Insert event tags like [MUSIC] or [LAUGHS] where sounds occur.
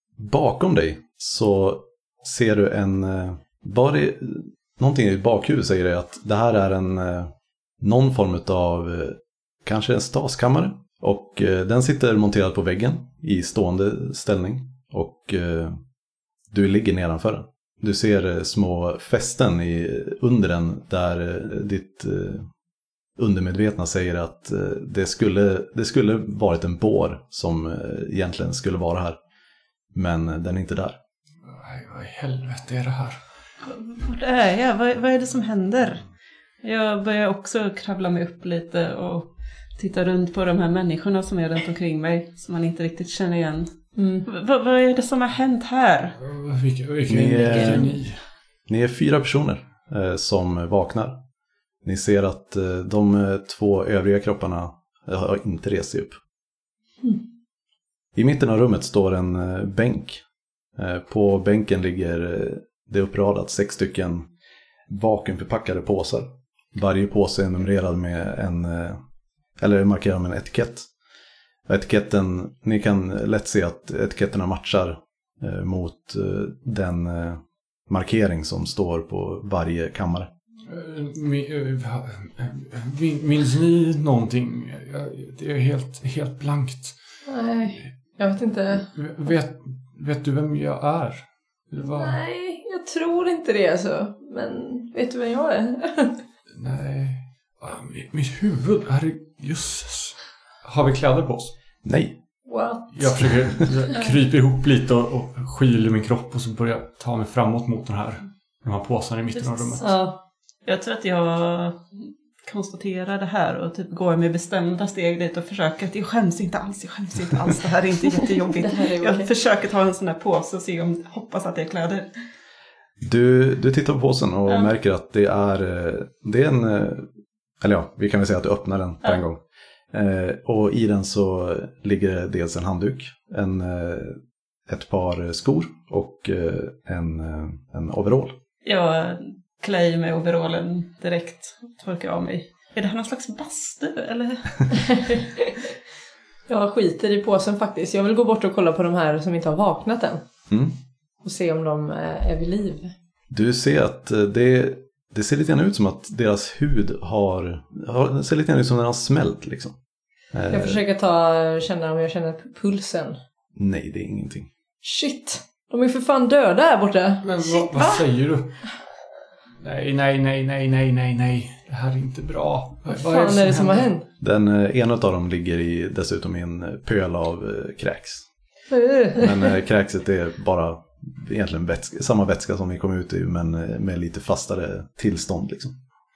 bakom dig så ser du en... eh, Var det, någonting i bakhuvudet säger dig att det här är en... eh, Någon form av kanske en staskammare. Och eh, den sitter monterad på väggen i stående ställning. Och eh, du ligger nedanför den. Du ser eh, små fästen i, under den där eh, ditt eh, undermedvetna säger att eh, det skulle, det skulle varit en bår som eh, egentligen skulle vara här. Men eh, den är inte där. Nej, vad i helvete är det här? Vart är jag? Vad, vad är det som händer? Jag börjar också kravla mig upp lite och titta runt på de här människorna som är runt omkring mig som man inte riktigt känner igen. Mm. V- vad- vad är det som har hänt här? Eh, Vilka, vilka, Ni, vilka är eh, ni? Ni är fyra personer eh, som vaknar. Ni ser att eh, de eh, två övriga kropparna eh, har inte rest sig upp. I mitten av rummet står en eh, bänk. Eh, På bänken ligger eh, det uppradat sex stycken vakuumförpackade påsar. Varje påse är numrerad med en, eh, eller markerad med en etikett. Etiketten, ni kan lätt se att etiketterna matchar eh, mot eh, den eh, markering som står på varje kammare. Eh, mi- eh, eh, min- Minns ni någonting? Jag- Det är helt, helt blankt. Nej, jag vet inte. Vet, vet du vem jag är? Eller vad? Nej, jag tror inte det alltså. Men vet du vem jag är? [LAUGHS] Nej. Ah, mi- Mitt huvud, herrejösses. Har vi kläder på oss? Nej, What? Jag försöker krypa ihop lite och, och skyla min kropp och så börjar jag ta mig framåt mot den här, de här påsarna i mitten av rummet. Ja. Jag tror att jag konstaterar det här och typ går med bestämda steg dit och försöker att jag skäms inte alls, jag skäms inte alls, det här är [LAUGHS] inte Det jättejobbigt. här är okej. Jag försöker ta en sån här påse och se om, hoppas att det är kläder. du, du tittar på påsen och Ja. märker att det är, eh, det är en, eh, eller ja, vi kan väl säga att du öppnar den på Ja. en gång. Eh, och i den så ligger det dels en handduk, en, eh, ett par skor och eh, en, eh, en overall. Jag klär i mig overallen direkt, torkar av mig. Är det här någon slags bastu eller? Jag skiter i påsen faktiskt. Jag vill gå bort och kolla på de här som inte har vaknat än. Mm. Och se om de eh, är vid liv. Du ser att eh, det, det ser lite grann ut som att deras hud har, har det ser lite grann ut som den har smält liksom. Eh, Jag försöker ta, känna om jag känner p- pulsen. Nej, det är ingenting. Shit! De är för fan döda här borta! Men vad, vad säger du? Nej, nej, nej, nej, nej, nej, nej. Det här är inte bra. Vad fan är det som har hänt? Den eh, ena av dem ligger i, dessutom i en eh, pöl av eh, kräks. Eh, Men eh, kräkset är bara egentligen vätska, samma vätska som vi kom ut i men eh, med lite fastare tillstånd. Liksom.